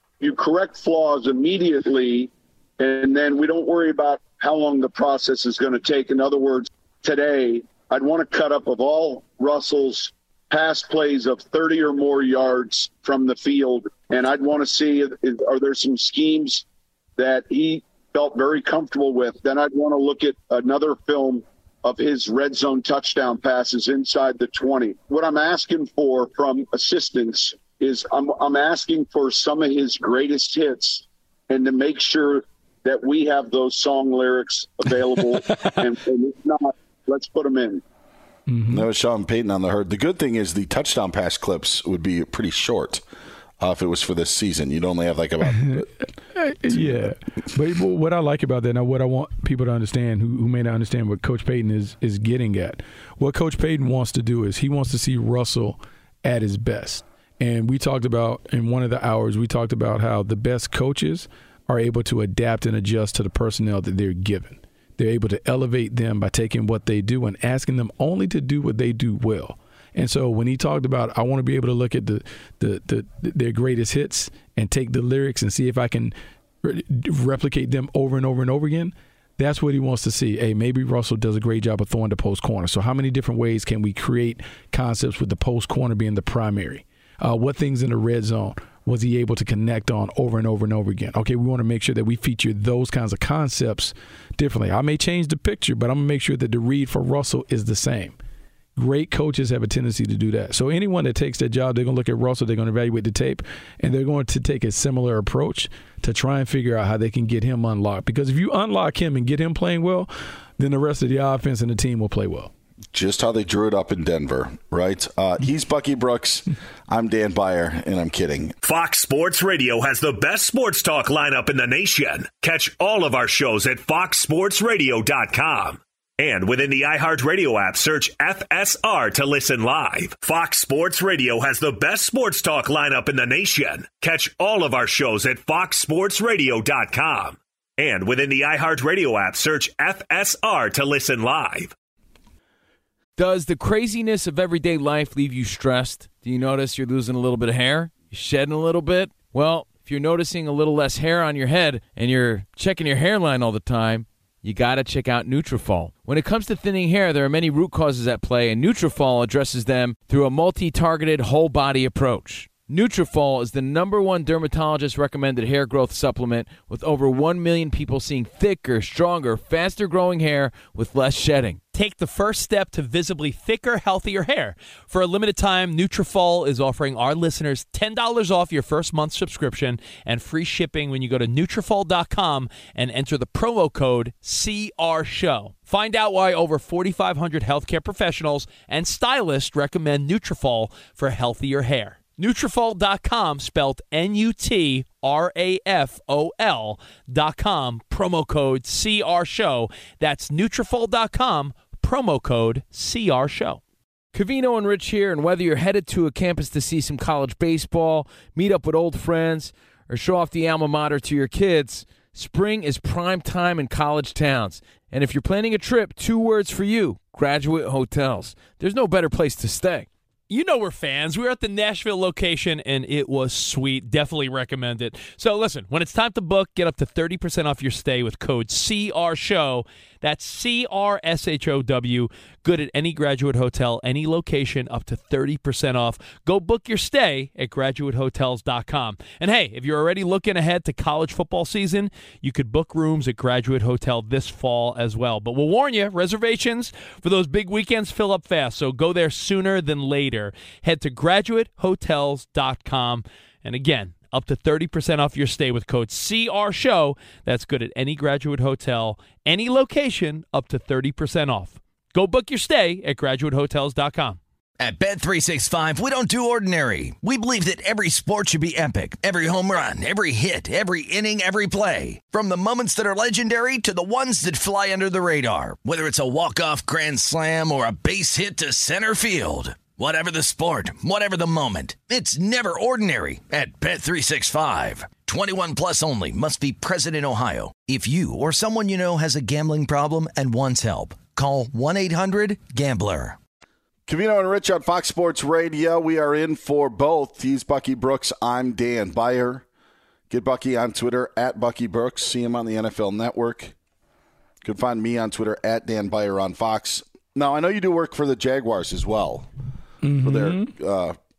You correct flaws immediately, and then we don't worry about how long the process is going to take. In other words, today, I'd want a cut up of all Russell's past plays of 30 or more yards from the field. And I'd want to see are there some schemes that he felt very comfortable with. Then I'd want to look at another film of his red zone touchdown passes inside the 20. What I'm asking for from assistants is I'm, I'm asking for some of his greatest hits and to make sure that we have those song lyrics available. and, and if not, let's put them in. Mm-hmm. That was Sean Payton on the herd. The good thing is the touchdown pass clips would be pretty short. Uh, if it was for this season, you'd only have like about. yeah, but what I like about that now, what I want people to understand who, who may not understand what Coach Payton is is getting at, what Coach Payton wants to do is he wants to see Russell at his best. And we talked about in one of the hours, we talked about how the best coaches are able to adapt and adjust to the personnel that they're given. They're able to elevate them by taking what they do and asking them only to do what they do well. And so when he talked about, I want to be able to look at the, the, the their greatest hits and take the lyrics and see if I can re- replicate them over and over and over again. That's what he wants to see. Hey, maybe Russell does a great job of throwing the post corner. So how many different ways can we create concepts with the post corner being the primary? Uh, what things in the red zone? Was he able to connect on over and over and over again? Okay, we want to make sure that we feature those kinds of concepts differently. I may change the picture, but I'm going to make sure that the read for Russell is the same. Great coaches have a tendency to do that. So anyone that takes that job, they're going to look at Russell, they're going to evaluate the tape, and they're going to take a similar approach to try and figure out how they can get him unlocked. Because if you unlock him and get him playing well, then the rest of the offense and the team will play well just how they drew it up in Denver, right? Uh, he's Bucky Brooks. I'm Dan Beyer, and I'm kidding. Fox Sports Radio has the best sports talk lineup in the nation. Catch all of our shows at foxsportsradio.com. And within the iHeartRadio app, search FSR to listen live. Fox Sports Radio has the best sports talk lineup in the nation. Catch all of our shows at foxsportsradio.com. And within the iHeartRadio app, search FSR to listen live. Does the craziness of everyday life leave you stressed? Do you notice you're losing a little bit of hair? You're shedding a little bit? Well, if you're noticing a little less hair on your head and you're checking your hairline all the time, you got to check out Nutrafol. When it comes to thinning hair, there are many root causes at play, and Nutrafol addresses them through a multi-targeted whole body approach. Nutrafol is the number one dermatologist recommended hair growth supplement with over 1 million people seeing thicker, stronger, faster growing hair with less shedding. Take the first step to visibly thicker, healthier hair. For a limited time, Nutrafol is offering our listeners $10 off your first month subscription and free shipping when you go to Nutrafol.com and enter the promo code CRSHOW. Find out why over 4,500 healthcare professionals and stylists recommend Nutrafol for healthier hair. Nutrafol.com, spelled N-U-T-R-A-F-O-L dot com, promo code CR Show. That's Nutrafol.com, promo code CR Show. Covino and Rich here, and whether you're headed to a campus to see some college baseball, meet up with old friends, or show off the alma mater to your kids, spring is prime time in college towns. And if you're planning a trip, two words for you graduate hotels. There's no better place to stay you know we're fans. We were at the Nashville location and it was sweet. Definitely recommend it. So listen, when it's time to book, get up to 30% off your stay with code CR Show. That's C R S H O W. Good at any graduate hotel, any location, up to 30% off. Go book your stay at graduatehotels.com. And hey, if you're already looking ahead to college football season, you could book rooms at Graduate Hotel this fall as well. But we'll warn you, reservations for those big weekends fill up fast. So go there sooner than later. Head to graduatehotels.com. And again, up to 30% off your stay with code CR Show. That's good at any graduate hotel, any location, up to 30% off. Go book your stay at graduatehotels.com. At Bet365, we don't do ordinary. We believe that every sport should be epic. Every home run, every hit, every inning, every play. From the moments that are legendary to the ones that fly under the radar. Whether it's a walk-off grand slam or a base hit to center field. Whatever the sport, whatever the moment. It's never ordinary at Bet365. 21 plus only must be present in Ohio. If you or someone you know has a gambling problem and wants help, call 1-800-GAMBLER. Covino and Rich on Fox Sports Radio. We are in for both. He's Bucky Brooks. I'm Dan Beyer. Get Bucky on Twitter at Bucky Brooks. See him on the NFL Network. You can find me on Twitter at Dan Beyer on Fox. Now, I know you do work for the Jaguars as well mm-hmm. for their uh,